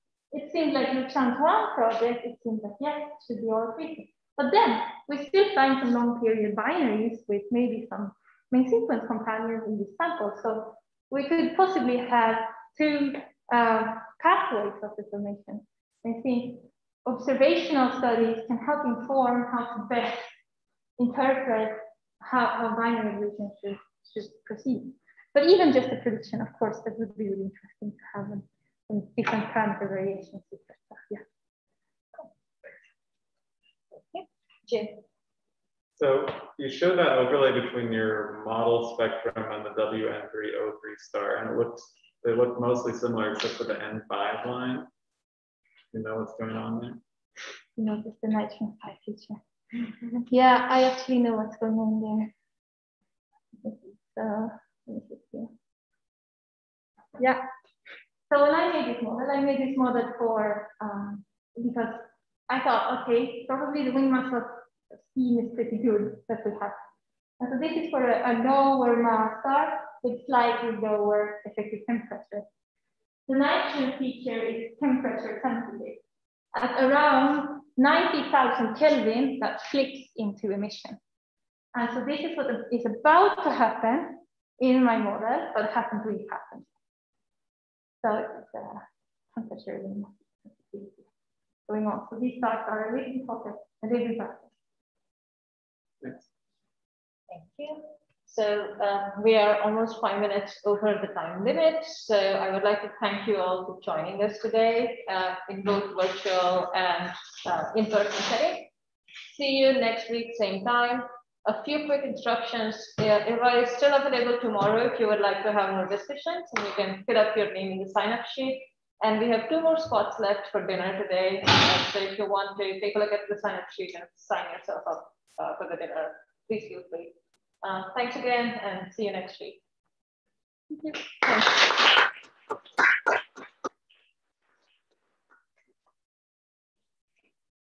It seems like you the Changhuang project, it seems like yes, it should be all accreted. But then we still find some long period binaries with maybe some main sequence companions in this sample. So we could possibly have two uh, pathways of information. I think observational studies can help inform how to best interpret how, how binary evolution should, should proceed. But even just the prediction, of course, that would be really interesting to have in different parameter variations, etc. Yeah. Okay. Jim. So you show that overlay between your model spectrum and the WN3O3 star, and it looks they look mostly similar except for the N5 line. You know what's going on there? You know, just the nitrogen 5 feature. yeah, I actually know what's going on there. So, uh, yeah. So when I made this model, I made this model for, um, because I thought, okay, probably the wind mass of scheme is pretty good that we have. And so this is for a, a lower mass star with slightly lower effective temperature. The nitrogen feature is temperature sensitive. At around 90,000 Kelvin, that flips into emission. And so this is what is about to happen in my model, but hasn't really happened. So it's uh, temperature going on. So these stars are a little hotter, a little faster. Thank you. So um, we are almost five minutes over the time limit. So I would like to thank you all for joining us today uh, in both virtual and uh, in-person setting. See you next week, same time. A few quick instructions. Ylva is still available tomorrow if you would like to have more discussions and you can fill up your name in the sign-up sheet. And we have two more spots left for dinner today. Uh, so if you want to take a look at the sign-up sheet and sign yourself up uh, for the dinner, please feel free. Uh, thanks again and see you next week. Thank you. Yeah,